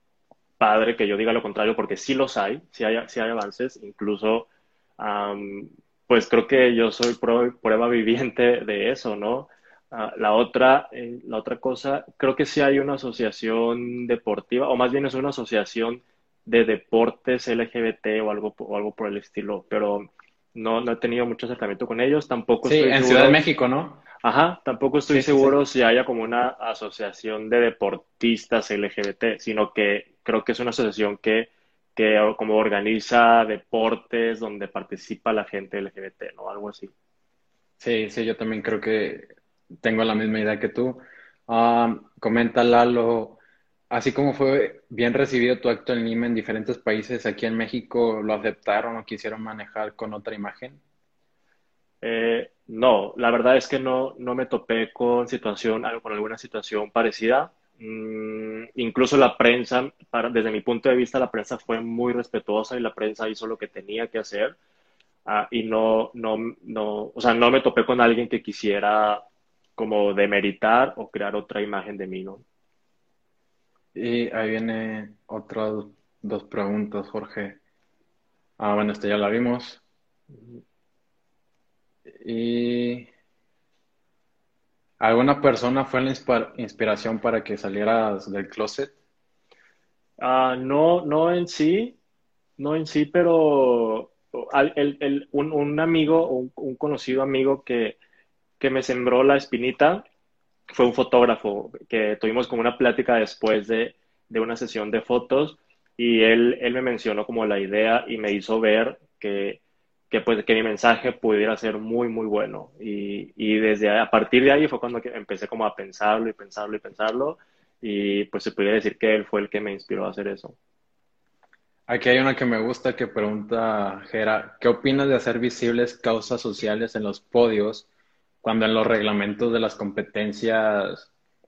padre que yo diga lo contrario, porque sí los hay, sí hay, sí hay avances, incluso, pues creo que yo soy prueba, viviente de eso, ¿no? Ah, la, otra, eh, la otra cosa, creo que sí hay una asociación deportiva, o más bien es una asociación de deportes LGBT o algo, o algo por el estilo, pero no, no he tenido mucho acercamiento con ellos, tampoco sí, en Ciudad de México, ¿no? Ajá, tampoco estoy seguro si haya como una asociación de deportistas LGBT, sino que creo que es una asociación que, que como organiza deportes donde participa la gente LGBT, ¿no? Algo así. Sí, sí, yo también creo que tengo la misma idea que tú. Um, comenta Lalo, así como fue bien recibido tu acto en Lima en diferentes países, aquí en México lo aceptaron o quisieron manejar con otra imagen. Eh, no, la verdad es que no, no me topé con situación, con alguna situación parecida. Mm, incluso la prensa, para, desde mi punto de vista, la prensa fue muy respetuosa y la prensa hizo lo que tenía que hacer. Ah, y no, no, no, o sea, no me topé con alguien que quisiera como demeritar o crear otra imagen de mí, ¿no? Y ahí viene otras dos preguntas, Jorge. Ah, bueno, esta ya la vimos. Y ¿Alguna persona fue la inspiración para que salieras del closet? Ah, no, no en sí, no en sí, pero un, amigo, un, un, conocido amigo que, que me sembró la espinita fue un fotógrafo que tuvimos como una plática después de, de una sesión de fotos y él, él me mencionó como la idea y me hizo ver que, que, pues, que mi mensaje pudiera ser muy, muy bueno. Y, y desde a partir de ahí fue cuando empecé como a pensarlo y pensarlo y pensarlo y pues se pudiera decir que él fue el que me inspiró a hacer eso. Aquí hay una que me gusta que pregunta, Gera, ¿qué opinas de hacer visibles causas sociales en los podios cuando en los reglamentos de las competencias